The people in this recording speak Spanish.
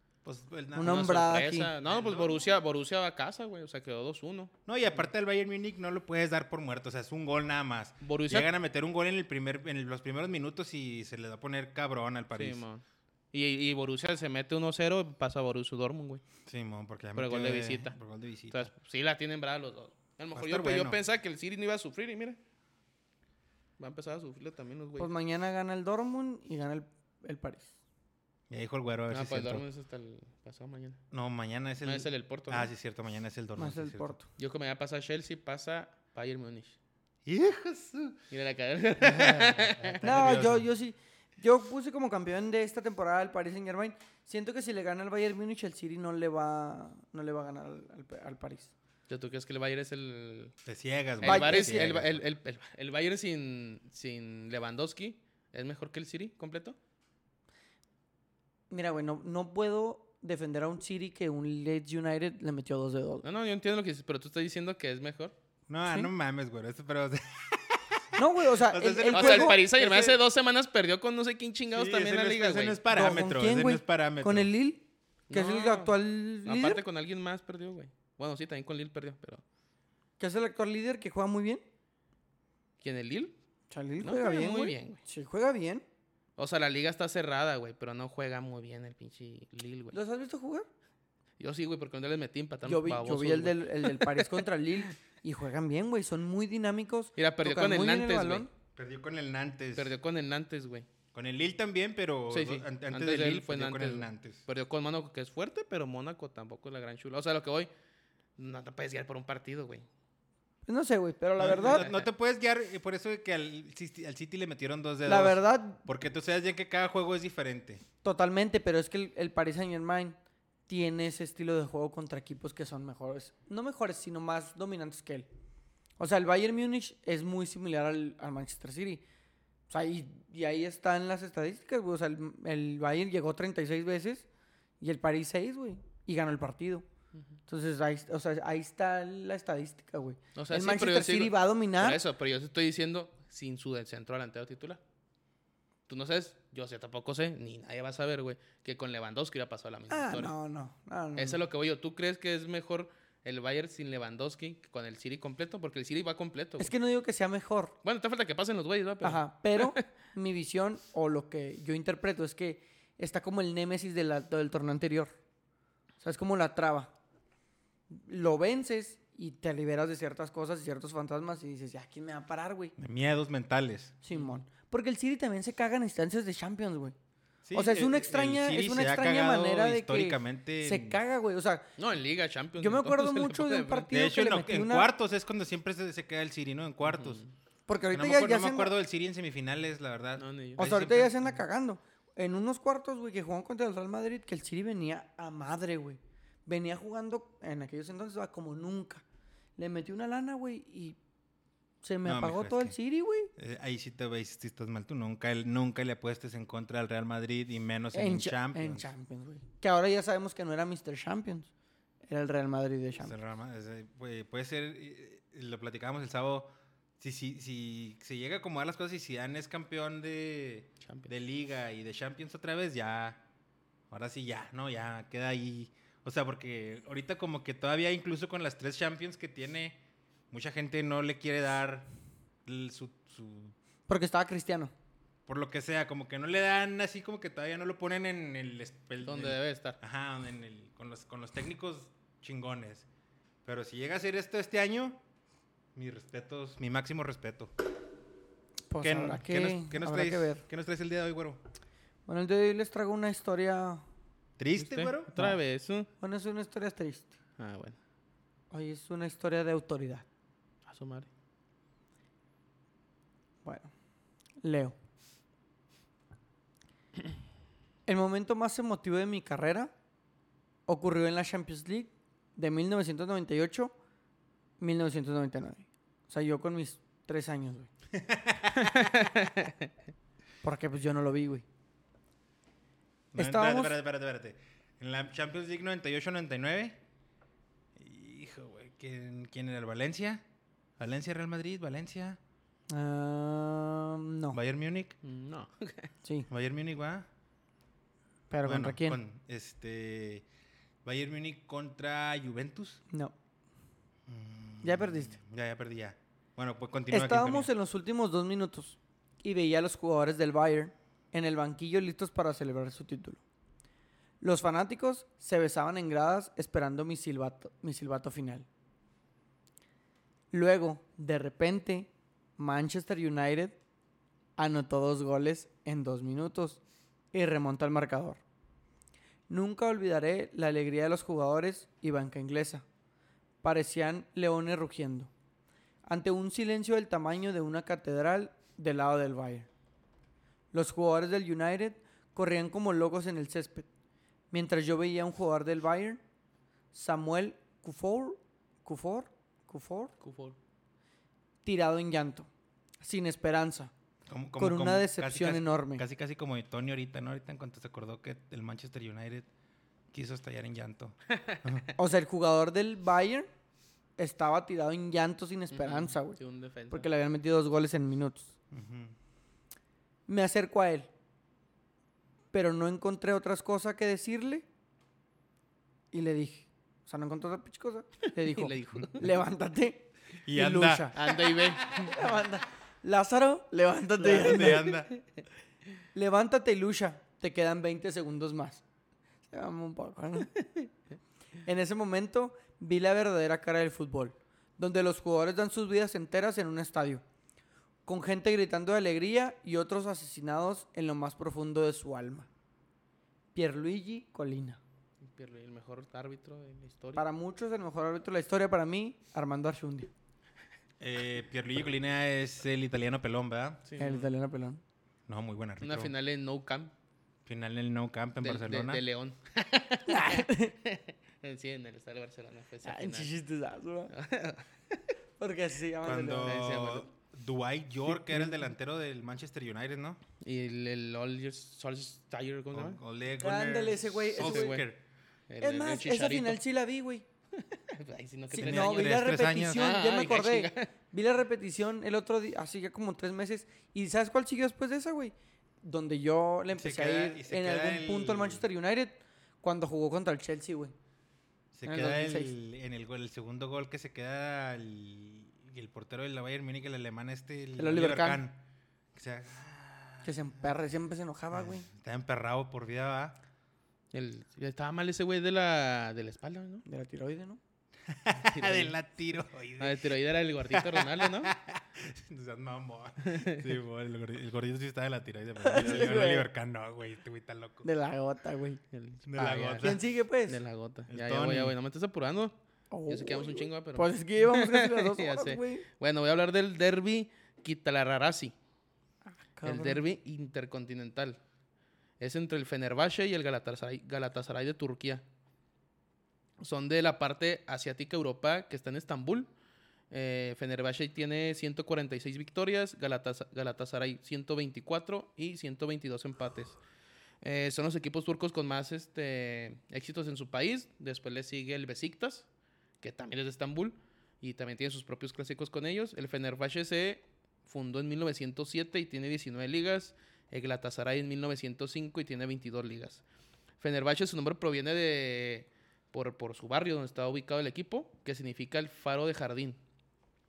Pues, pues, na- Una no, una hombrada sorpresa. aquí. No, pues Borussia, Borussia va a casa, güey. O sea, quedó 2-1. no, y aparte del Bayern Múnich no lo puedes dar por muerto. O sea, es un gol nada más. Borussia Llegan a meter un gol en, el primer, en los primeros minutos y se les va a poner cabrón al París. Sí, mon. Y, y Borussia se mete 1-0, pasa Borussia Dortmund, güey. Simón, porque ya Por el gol metió de visita. Por gol de visita. Entonces, sí la tienen brava los dos. A lo Va a mejor yo, estar pues, yo bueno. pensaba que el City no iba a sufrir y mira. Va a empezar a sufrirle también los Pues güeyes. mañana gana el Dortmund y gana el, el París. ya dijo el güero, a ver Ah, si pues es cierto. Dortmund es hasta el pasado mañana. No, mañana es el... No, es el del Porto. Ah, ¿no? sí es cierto, mañana es el Dortmund. Más sí es el cierto. Porto. Yo que mañana pasa Chelsea, pasa Bayern Múnich. ¡Hijo de su- Mira la cara. No, yo, nervioso. yo sí. Yo puse como campeón de esta temporada al Paris Saint Germain. Siento que si le gana al Bayern Múnich, el City no le va, no le va a ganar al, al- al París. Yo, ¿Tú crees que el Bayern es el... Te ciegas, El Bayern Bayern, sí, sin- el, Te el- ciegas. el- el- el Bayern sin, sin Lewandowski es mejor que el City completo. Mira, güey, no, no puedo defender a un City que un Leeds United le metió dos de dos. No, no, yo entiendo lo que dices, pero tú estás diciendo que es mejor. No, ¿Sí? no mames, güey. Esto, pero... No, güey, o sea, O sea, el, es el- el o sea, el juego París Saint Germain ese- hace dos semanas perdió con no sé quién chingados Sí, también ese la no es- liga, ese güey. no es ¿Con parámetro, quién, ese no güey? es parámetro. con el Lille, que es el No. actual líder, Aparte con alguien más perdió, güey. Bueno, sí, también con Lille perdió, pero que es el actual líder que juega muy bien. ¿quién el Lille? O sea, el Lille No juega, juega bien, muy güey. bien, güey. Sí, juega bien. O sea, la liga está cerrada, güey, pero no juega muy bien el pinche Lille, güey. ¿Los has visto jugar? Yo sí, güey, porque no les metí empatando Yo vi, yo vi el, del, el del París contra el Lille y juegan bien, güey. Son muy dinámicos. Mira, perdió tocan con el muy bien Nantes, güey. balón. Perdió con el Nantes. Perdió con el Nantes, güey. Con el Lille también, pero Sí, sí. an- antes, Antes del de él Lille fue perdió con el Nantes, Nantes. Perdió con Mónaco, que es fuerte, pero Mónaco tampoco es la gran chula. O sea, lo que voy, no te puedes guiar por un partido, güey. Pues No sé, güey, pero la No- verdad, No, no te puedes guiar, eh, por eso que al, City- al City le metieron dos de la dos. verdad, Porque tú sabes bien que cada juego es diferente. totalmente. Pero es que el, el Paris Saint Germain tiene ese estilo de juego contra equipos que son mejores. No mejores, sino más dominantes que él. O sea, el Bayern Múnich es muy similar al, al Manchester City. O sea, y, y ahí están las estadísticas, güey. O sea, el, el Bayern llegó 36 veces y el París 6, güey. Y ganó el partido. Entonces, ahí, o sea, ahí está la estadística, güey. O sea, el sí, pero yo Manchester sigo- City va a dominar. Por eso, pero yo te estoy diciendo sin su centro delantero titular. Tú no sabes, yo sé, tampoco sé, ni nadie va a saber, güey, que con Lewandowski hubiera pasado la misma Ah, historia. no, no. no, no, Eso es no. lo que voy yo. ¿Tú crees que es mejor el Bayern sin Lewandowski que con el City completo? Porque el City va completo, Es güey. que no digo que sea mejor. Bueno, te falta que pasen los güeyes, ¿no? Pero- Ajá, pero mi visión o lo que yo interpreto es que está como el némesis de la- del torneo anterior. O sea, es como la traba. Lo vences y te liberas de ciertas cosas y ciertos fantasmas y dices, ya, ¿quién me va a parar, güey? Miedos mentales. Simón. Porque el City también se caga en instancias de Champions, güey. Sí, eh, O sea, es el- una el extraña- City es una se ha extraña cagado manera de que históricamente Se en- caga, güey. O sea, No, en Liga, Champions. Yo me acuerdo entonces, le mucho pone de un frente. partido De hecho, que le en, metí en una- cuartos es cuando siempre se, se queda el City, ¿no? En cuartos. porque ahorita no me ya, acuerdo, ya no me se anda- acuerdo del City en semifinales, la verdad. No, ni yo. o Ahí sea, ahorita siempre- ya se anda cagando. En unos cuartos, güey, que jugaban contra el Real Madrid, que el City venía a madre, güey. Venía jugando en aquellos entonces a como nunca. Le metí una lana, güey, y se me No, apagó mijo, es todo el que- City, güey. Eh, ahí sí te veis si estás mal. Tú nunca, nunca le apuestes en contra al Real Madrid y menos en, En, cha- Champions. en Champions, güey. Que ahora ya sabemos que no era Mr. Champions. Era el Real Madrid de O sea, el Champions. Real Madrid, o sea, puede- puede ser, eh, eh, lo platicábamos el sábado, si, si, si se llega a acomodar las cosas y Zidane es campeón de, Champions. de Liga y de Champions otra vez, ya, ahora sí ya, ¿no? Ya queda ahí. O sea, porque ahorita como que todavía incluso con las tres Champions que tiene, mucha gente no le quiere dar el- su- su Porque estaba Cristiano. por lo que sea, como que no le dan así, como que todavía no lo ponen en el... es- el- Donde el- debe estar. Ajá, en el, con, los, con los técnicos chingones. Pero si llega a ser esto este año, mis respetos, mi máximo respeto. Pues ¿Qué, habrá qué que, nos, qué nos habrá traes, que ver. qué nos traes el día de hoy, güero? Bueno, el día de hoy les traigo una historia... ¿Triste, ¿Viste? güero? Otra No. vez. ¿eh? Bueno, es una historia triste. Ah, bueno. Hoy es una historia de autoridad. A su madre. Bueno, leo. El momento más emotivo de mi carrera ocurrió en la Champions League de 1998-1999. O sea, yo con mis tres años, güey. Porque pues yo no lo vi, güey. No, Estábamos- Espérate, espérate, espérate, espérate. En la Champions League 98-99. Hijo, güey. ¿quién, ¿Quién era el Valencia? Valencia, Real Madrid, Valencia. Ah, no, Bayern Múnich. Mm, No. sí. Bayern Múnich va. ¿Pero Bueno, contra quién? con, este. Bayern Múnich contra Juventus. Mm, No. Ya perdiste. Ya, ya perdí ya. Bueno, pues continúa. aquí, Estábamos Antonio. en los últimos dos minutos y veía a los jugadores del Bayern en el banquillo listos para celebrar su título. Los fanáticos se besaban en gradas esperando mi silbato, mi silbato final. Luego, de repente, Manchester United anotó dos goles en dos minutos y remontó al marcador. Nunca olvidaré la alegría de los jugadores y banca inglesa. Parecían leones rugiendo, ante un silencio del tamaño de una catedral del lado del Bayern. Los jugadores del United corrían como locos en el césped, mientras yo veía a un jugador del Bayern, Samuel Kufour, Kufour, Kufour, Kufor. tirado en llanto, sin esperanza, Con una decepción enorme. Casi, casi como de Tony ahorita, ¿no? Ahorita en cuanto se acordó que el Manchester United quiso estallar en llanto. O sea, el jugador del Bayern estaba tirado en llanto sin esperanza, güey. Sí, un defensa. Porque le habían metido dos goles en minutos. Ujú. Me acerco a él. Pero no encontré otras cosas que decirle. Y le dije. O sea, no encontré otra pinche cosa. Le dijo, le dijo. levántate y, Y anda. lucha. Anda y ve. Levanta- Lázaro, levántate. y ¿Dónde anda. anda? Levántate y lucha. Te quedan 20 segundos más. Se mamó un poco, ¿no? En ese momento vi la verdadera cara del fútbol, donde los jugadores dan sus vidas enteras en un estadio, con gente gritando de alegría y otros asesinados en lo más profundo de su alma. Pierluigi Colina. Pierre, El mejor árbitro de la historia. Para muchos el mejor árbitro de la historia, para mí, Armando Archundi, Eh, Pierluigi Colina es el italiano pelón, ¿verdad? Sí, el italiano pelón. No, muy buena. Una final en No Camp. Final en el No Camp en del- de, Barcelona. de León. En sí, en el estadio de Barcelona. fue esa Ah, en final. chichistizazo, ¿verdad? Porque así se llama el de León. Cuando León. Dwight York que era el delantero del Manchester United, ¿no? Y el, el All Solskjaer, ¿cómo se llama? Ole Ándale, ese güey, ese güey. Solskjaer. El- Es el más, esa Chicharito. final sí la vi, güey. Ay, sí, no, que Sí, tres no, años. Ah, vi la tres años. repetición, ya me Ay, qué acordé. chinga. Vi la repetición el otro día, así ya como tres meses. ¿Y sabes cuál siguió después de esa, güey? Donde yo le Se empecé queda- a y ir se en queda algún el- punto al Manchester United cuando jugó contra el Chelsea, güey. Se En el queda 2006. el- en el, gol- el segundo gol que se queda el, el portero del Bayern Múnich, el alemán este, el, El Oliver Kahn. O sea, Que se emperre, siempre se enojaba, Ah, güey. está emperrado por vida, ¿va? El- estaba mal ese güey de la, de la espalda, ¿no? De la tiroide, ¿no? de la tiroides. No, Ah, de tiroide era el gordito Ronaldo, ¿no? No seas mamón. Sí, güey, el, gordi- el gordito sí está de la tiroides. Pero el, el güey. Oliver Kahn no, güey. Este güey está loco. De la gota, güey. El- De la Ah, ya. gota. ¿Quién sigue, pues? De la gota. El Ya, ya voy, ya Tony. voy. No me estés apurando. Oh, sé que llevamos un güey. chingo, pero- Pues es que llevamos casi las dos Ya horas, sé. güey. Bueno, voy a hablar del derby Quitarararasi. Cabrón. El derby intercontinental. Es entre el Fenerbahce y el Galatasaray, Galatasaray de Turquía. Son de la parte asiática Europa que está en Estambul. Eh, Fenerbahce tiene 146 victorias, Galatasaray, Galatasaray 124 y 122 empates. Eh, son los equipos turcos con más este, éxitos en su país. Después le sigue el Besiktas, que también es de Estambul y también tiene sus propios clásicos con ellos. El Fenerbahce se fundó en 1907 y tiene 19 ligas. El Galatasaray en 1905 y tiene 22 ligas. Fenerbahce, su nombre proviene de por, por su barrio donde está ubicado el equipo, que significa el faro de jardín.